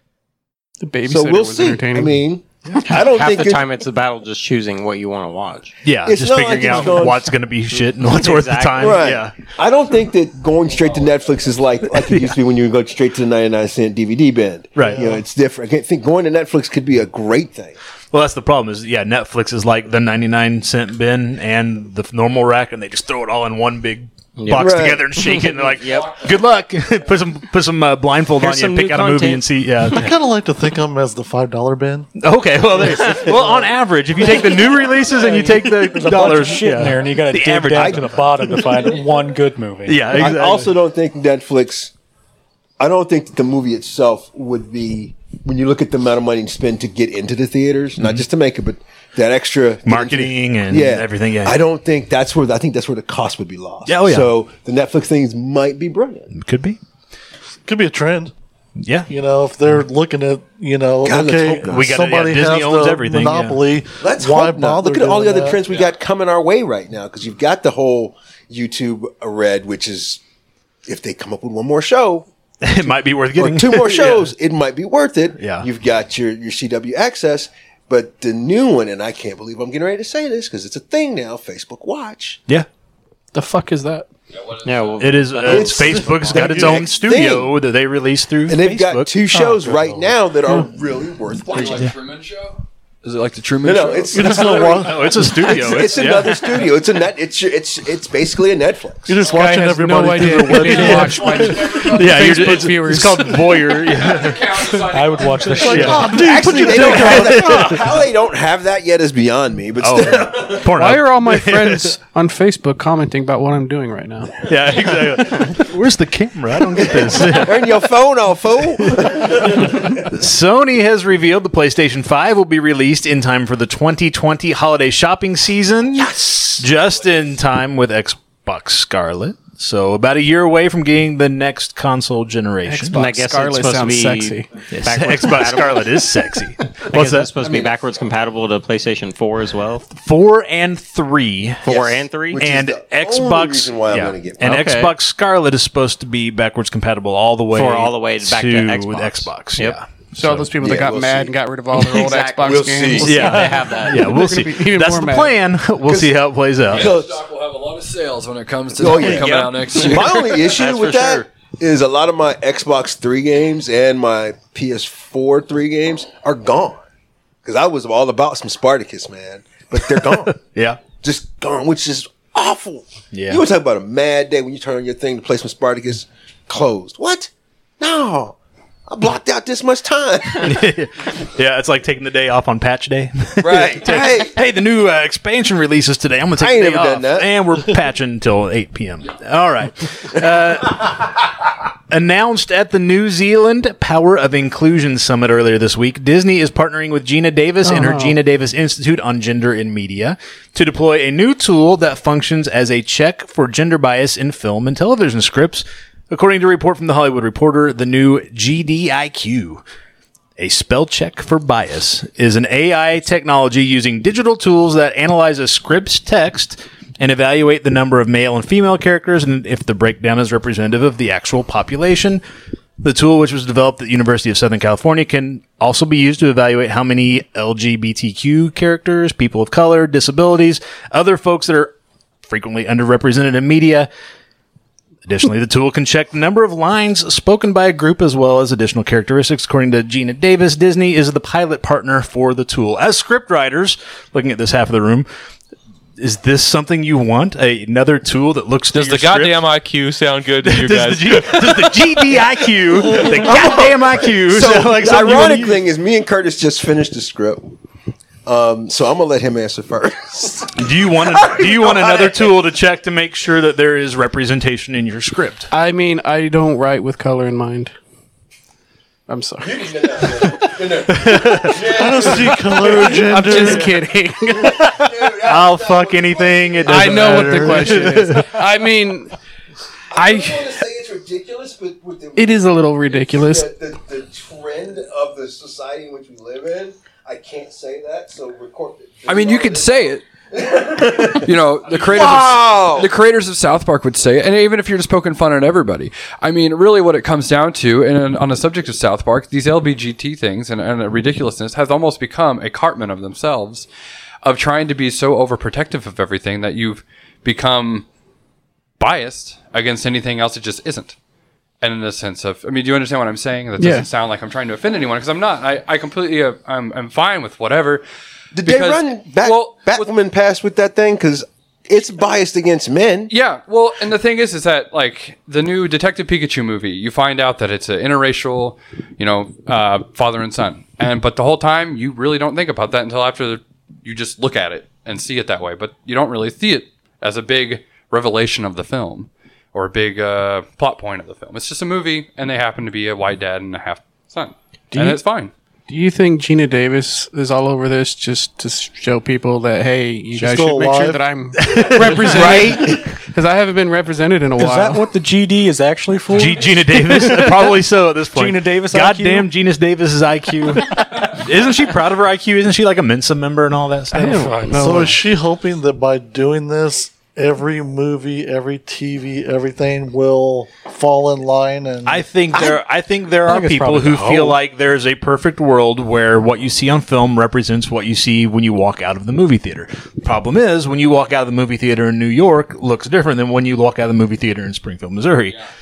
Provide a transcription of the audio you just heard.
The babysitter So we'll was see. entertaining. I mean, I don't Half think the it's- time, it's a battle just choosing what you want to watch. Yeah. It's just not figuring like it's out going- what's going to be shit and what's worth the Exactly. time. Right. Yeah. I don't think that going straight to Netflix is like like it used to be when you go straight to the 99 cent DVD bin. Right. You know, it's different. I think going to Netflix could be a great thing. Well, that's the problem. Is yeah, Netflix is like the 99 cent bin and the f- normal rack, and they just throw it all in one big. Box Right. together and shake it, and they're like, Yep. "Good luck." put some put some uh, blindfold Here's on you, some and pick new out a content. movie and see. Yeah, Oh, I kind of like to think of him as the five dollar bin. Okay, well, there, well, on average, if you take the new releases and you take the There's a bunch of dollars, shit in there, and you got to The dig average- down I- to the bottom to find one good movie. yeah, exactly. I also don't think Netflix. I don't think that the movie itself would be when you look at the amount of money you spend to get into the theaters, not just to make it, but that extra marketing Mm-hmm. and yeah, everything. Yeah, I don't think that's where I think that's where the cost would be lost. Yeah, oh, yeah. So the Netflix things might be brilliant. could be. Could be a trend. Yeah, You know, if they're looking at you know, God, let's okay, hope not. We gotta- somebody yeah, Disney has owns the everything, yeah. monopoly. Let's why hope not. bother Look at all the doing other that? trends we got coming our way right now because you've got the whole YouTube red, which is if they come up with one more show, it might be worth getting or two more shows, it might be worth it. Yeah. You've got your, your CW access, but the new one, and I can't believe I'm getting ready to say this because it's a thing now, Facebook Watch. Yeah, the fuck is that? Yeah, well, it is. Uh, It's- Facebook's got its They're own next studio that they release through. And they've got Facebook. Oh, two shows right now that are really worth watching. Truman Show? Is it like the Truman No, no, Show? it's, It's no one. Oh, it's a studio. it's, it's yeah. another studio. It's a net. It's it's it's basically a Netflix. You're just Guy watching has everybody no through idea. their web. Being watched by Yeah, you're, Facebook it's, viewers. it's called Voyeur. Yeah. I would watch this shit. Oh, dude, Actually, they don't have that. How they don't have that yet is beyond me. But still, Oh, Pornhub. Why are all my friends on Facebook commenting about what I'm doing right now? yeah, exactly. Where's the camera? I don't get this. turn your phone off, fool. Sony has revealed the PlayStation 5 will be released in time for the 2020 holiday shopping season. Yes! Just in time with Xbox Scarlet. So about a year away from getting the next console generation. And I guess it's supposed to be backwards Xbox compatible. Scarlet is sexy. I guess What's that? It's supposed to be backwards compatible to PlayStation 4 as well. Four and three. Four and three? Which is and the Xbox. only reason why I'm yeah. gonna get and one. Okay. Xbox Scarlet is supposed to be backwards compatible all the way For all the way back to with Xbox. Xbox. Yep. Yeah. So, all those people that Yeah, got we'll mad see. and got rid of all their old Exactly. Xbox We'll games. see. We'll see Yeah. if they have that. Yeah, They're we'll gonna see. be even That's more the mad. plan. We'll see how it plays out. Because stock will have a lot of sales when it comes to Oh, that yeah. coming out next year. My only issue That's with for that is sure. a lot of my Xbox 3 games and my PS4 3 games are gone. Because I was all about some Spartacus, man. But they're gone. yeah. Just gone, which is awful. Yeah. You were talking about a mad day when you turn on your thing to play some Spartacus closed. What? No. I blocked out this much time. yeah, it's like taking the day off on patch day. Right. hey, the new uh, expansion releases today. I'm going to take I ain't the day never off. done that. And we're patching until 8 p.m. All right. Uh, announced at the New Zealand Power of Inclusion Summit earlier this week, Disney is partnering with Gina Davis and her Oh. Gina Davis Institute on Gender in Media to deploy a new tool that functions as a check for gender bias in film and television scripts. According to a report from The Hollywood Reporter, the new GDIQ a spell check for bias is an AI technology using digital tools that analyze a script's text and evaluate the number of male and female characters and if the breakdown is representative of the actual population. The tool, which was developed at the University of Southern California, can also be used to evaluate how many LGBTQ characters, people of color, disabilities, other folks that are frequently underrepresented in media, Additionally, the tool can check the number of lines spoken by a group as well as additional characteristics. According to Gina Davis, Disney is the pilot partner for the tool. As scriptwriters, looking at this half of the room, is this something you want? A- another tool that looks Does the goddamn IQ sound good to you Does guys? the, G- does the GDIQ, Oh. the goddamn IQ, So sound like the something you wanna ironic thing is, me and Curtis just finished the script. Um, so I'm gonna let him answer first. Do you want to? Do you Oh want another tool to check to make sure that there is representation in your script? I mean, I don't write with color in mind. I'm sorry. I don't see color or gender. I'm just kidding. I'll fuck anything. It doesn't I know what matter. the question is. I mean, I. want to say it's ridiculous, but with the, It is a little ridiculous. The, the, the trend of the society in which we live in, I can't say that. So record it. I mean, you could say it. you know, the creators Wow. of, the creators of South Park would say it, and even if you're just poking fun at everybody. I mean, really what it comes down to and on the subject of South Park, these LBGT things and, and ridiculousness has almost become a Cartman of themselves of trying to be so overprotective of everything that you've become biased against anything else that just isn't. And in the sense of, I mean, do you understand what I'm saying? That doesn't Yeah. sound like I'm trying to offend anyone because I'm not. I, I completely, uh, I'm, I'm fine with whatever. Did they Because- run Bat, Batwoman past with that thing? Because it's biased against men. Yeah, well, and the thing is, is that like the new Detective Pikachu movie, you find out that it's an interracial, you know, uh, father and son, and but the whole time you really don't think about that until after you just look at it and see it that way, but you don't really see it as a big revelation of the film or a big uh, plot point of the film. It's just a movie, and they happen to be a white dad and a half son, Do and you- it's fine. Do you think Gina Davis is all over this just to show people that hey, you She's guys should still make sure alive? that I'm represented? Because I haven't been represented in a Is while. that what the GD is actually for? G- Gina Davis, probably so at this point. Gina Davis IQ? goddamn Gina Davis's IQ. Isn't she proud of her IQ? Isn't she like a Mensa member and all that stuff? So is she hoping that by doing this, every movie, every TV, everything will fall in line? And I think there. I, think there I are think it's people probably who the feel hope. like there's a perfect world where what you see on film represents what you see when you walk out of the movie theater. Problem is, when you walk out of the movie theater in New York, looks different than when you walk out of the movie theater in Springfield, Missouri.